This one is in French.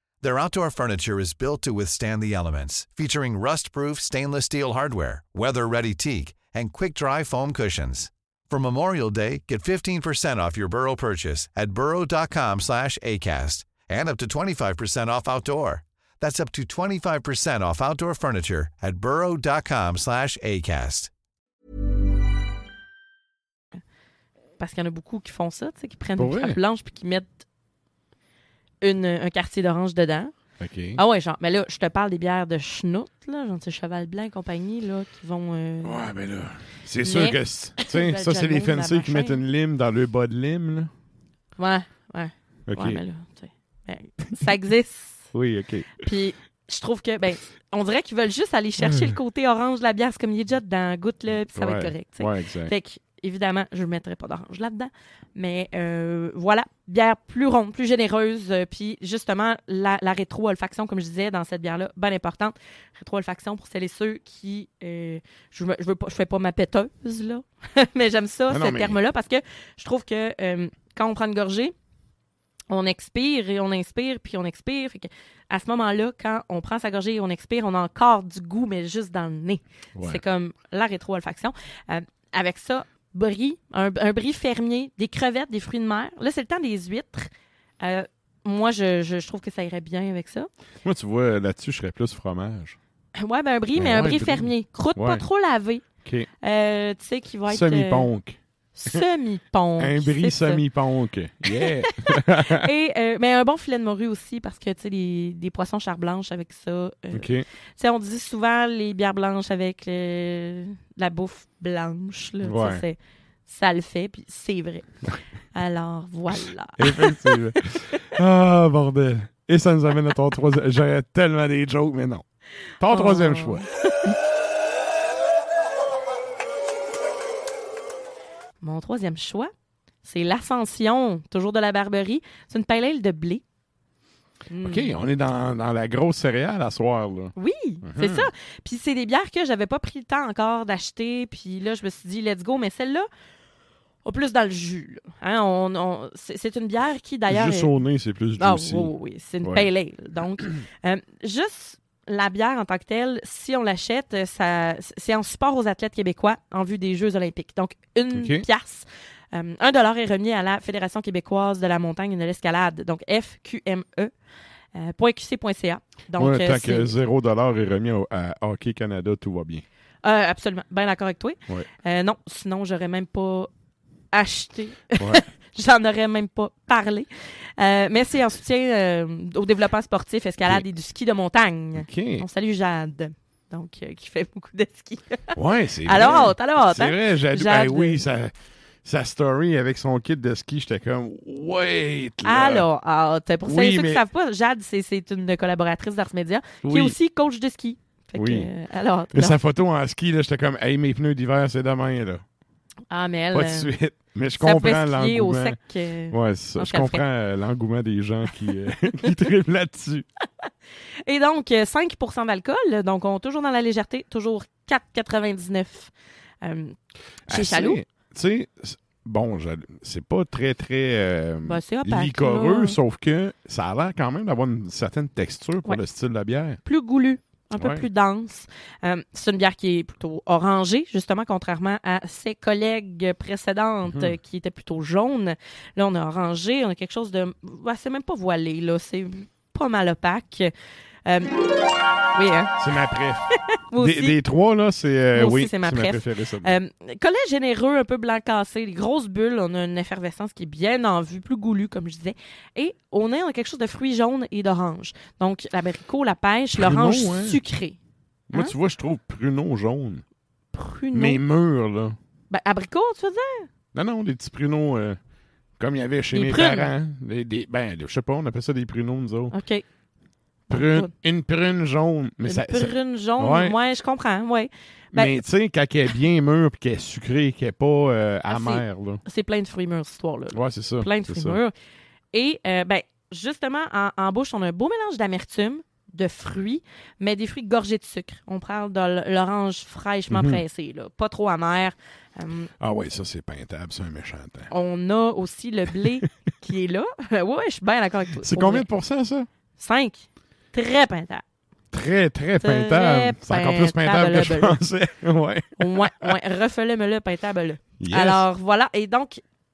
Their outdoor furniture is built to withstand the elements, featuring rust-proof stainless steel hardware, weather-ready teak, and quick-dry foam cushions. For Memorial Day, get 15% off your Burrow purchase at burrow.com/acast and up to 25% off outdoor. That's up to 25% off outdoor furniture at burrow.com/acast. Parce qu'il y en a beaucoup qui font ça, tu sais, qui prennent Pour une vrai? crème blanche puis qui mettent une, un quartier d'orange dedans. OK. Ah ouais, genre, mais là, je te parle des bières de schnout, là, genre, tu sais, Cheval Blanc et compagnie, là, qui vont... euh, Ouais, ben là. C'est sûr que. c'est- Tu sais, Ben, ça, c'est Jamo, les la fancy qui machin. mettent une lime dans le bas de lime, là. Ouais, OK. ouais, mais là, tu sais, ben, ça existe. Oui, OK. Puis, je trouve que, ben, on dirait qu'ils veulent juste aller chercher le côté orange de la bière. C'est comme, il est déjà dedans, goûte-le, puis ça va Ouais, être correct, tu sais. Ouais, exact. Fait que, évidemment, je ne mettrai pas d'orange là-dedans. Mais euh, voilà, bière plus ronde, plus généreuse. euh, Puis justement, la, la rétro-olfaction, comme je disais, dans cette bière-là, bien importante. Rétro-olfaction pour celles et ceux qui. euh, je ne veux pas, je fais pas ma péteuse, là. mais j'aime ça, Non, ce non, mais- terme-là, parce que je trouve que euh, quand on prend une gorgée, on expire et on inspire, puis on expire. Fait que à ce moment-là, quand on prend sa gorgée et on expire, on a encore du goût, mais juste dans le nez. Ouais. C'est comme la rétroolfaction. Euh, avec ça, brie, un, un brie fermier, des crevettes, des fruits de mer. Là, c'est le temps des huîtres. Euh, moi, je, je- je trouve que ça irait bien avec ça. Moi, tu vois, là-dessus, je serais plus fromage. Ouais, ben un brie, Ben mais un ouais, brie brie. fermier. Croûte pas Ouais. trop lavée. OK. Euh, tu sais, qui va être. euh, Semi-ponque. Semi-ponque. un c'est bris ça. semi-ponque. Yeah! Et, euh, mais un bon filet de morue aussi, parce que, tu sais, les- des poissons char blanche avec ça. euh, OK. Tu sais, on dit souvent les bières blanches avec le- la bouffe blanche. Là, Tu sais, Ouais. c'est- ça le fait, puis c'est vrai. Alors, voilà. Effectivement. Ah, bordel. Et ça nous amène à ton troisième. J'aurais tellement des jokes, mais non. Ton Oh. troisième choix. Mon troisième choix, c'est l'ascension, toujours de la Barberie. C'est une pale ale de blé. Hmm. OK, on est dans, dans la grosse céréale à soir, là. Oui, c'est Mhm. ça. Puis c'est des bières que j'avais pas pris le temps encore d'acheter. Puis là, je me suis dit, let's go. Mais celle-là, au plus dans le jus. là. Hein, on, on- c'est c'est une bière qui, d'ailleurs... Juste est- au nez, c'est plus Ah juicy. oui, oui, oui, c'est une Ouais. pale ale. Donc, euh, juste la bière en tant que telle, si on l'achète, euh, ça, c'est en support aux athlètes québécois en vue des Jeux olympiques. Donc, une Ok. piastre. euh, un dollar est remis à la Fédération québécoise de la montagne et de l'escalade, donc FQME. euh, point QC point CA. Donc, Ouais, euh, tant c'est- que 0 est remis au- à Hockey Canada, tout va bien. euh, absolument. Ben d'accord avec toi. Ouais. Euh, non, sinon, j'aurais même pas acheté. Ouais. J'en aurais même pas parlé. Euh, mais c'est en soutien euh, au développement sportif, escalade Ok. et du ski de montagne. OK. On salue Jade, donc euh, qui fait beaucoup de ski. Ouais, c'est Alors vrai. haute, alors haute. C'est hein? vrai, j'ai Jade- ben oui, sa, sa story avec son kit de ski, j'étais comme wait. là. Alors haute. Pour ceux Oui, et ceux qui mais- ne savent pas, Jade, c'est- c'est une collaboratrice d'Ars Media qui Oui. est aussi coach de ski. Fait que, Oui. euh, alors, haute, Mais alors. sa photo en ski là, j'étais comme hey, mes pneus d'hiver c'est demain là. Ah, mais elle, Pas de euh, suite. Mais je ça pouvait comprends skier au l'engouement. sec. euh, Ouais, c'est ça. en je comprends euh, l'engouement des gens qui euh, qui trippent là-dessus. Et donc, euh, 5 d'alcool. Donc, on toujours dans la légèreté, toujours 4,99 euh, chez Assez- Chaloux. Tu sais, c'est- bon, je- c'est pas très très euh, Ben, c'est opaque, licoreux, là. sauf que ça a l'air quand même d'avoir une certaine texture pour Ouais. le style de la bière. Plus goulu, un peu Ouais. plus dense. Euh, c'est une bière qui est plutôt orangée, justement, contrairement à ses collègues précédentes Mhm. euh, qui étaient plutôt jaunes. Là, on a orangé, on a quelque chose de... ouais, c'est même pas voilé, là. C'est pas mal opaque. Euh, Oui, hein? C'est ma préf. Moi Des, aussi. des trois, là, c'est euh, Moi aussi, oui, c'est ma préf. préférée. celle-là. Euh, collet généreux, un peu blanc cassé, les grosses bulles, on a une effervescence qui est bien en vue, plus goulue, comme je disais. Et au nez, on a quelque chose de fruits jaunes et d'orange. Donc, l'abricot, la pêche, Pruneau, l'orange hein? sucré. Moi, hein? tu vois, je trouve pruneau jaune. Pruneau. Mes murs, là. Ben, abricot, tu veux dire? Non, non, des petits pruneaux, euh, comme il y avait chez Des mes prunes. parents. Des, des- ben, je sais pas, on appelle ça des pruneaux, nous autres. OK. Prune- une prune jaune. Mais, une ça- ça- prune jaune, Ouais. ouais. je comprends, ouais. ben- mais tu sais, quand elle est bien mûre puis qu'elle est sucrée, qu'elle n'est pas euh, Ah, c'est- amère, là. C'est plein de fruits mûrs, cette histoire-là. Ouais, c'est ça. plein de c'est fruits ça. mûrs. Et, euh, ben, justement, en, en bouche, on a un beau mélange d'amertume, de fruits, mais des fruits gorgés de sucre. On parle de l- l'orange fraîchement Mhm. pressée, là, pas trop amère. Euh, Ah ouais, ça, c'est peintable, c'est un méchant temps. on a aussi le blé qui est là. ouais, ouais, je suis bien d'accord avec toi. C'est Au combien vrai. de pourcents, ça? Cinq. Très pintable. Très, très Très peintable. C'est encore plus peintable que je peintable, pensais. ouais. Ouais, ouais, refais-le-me le peintable, là. Yes. Alors voilà, et donc,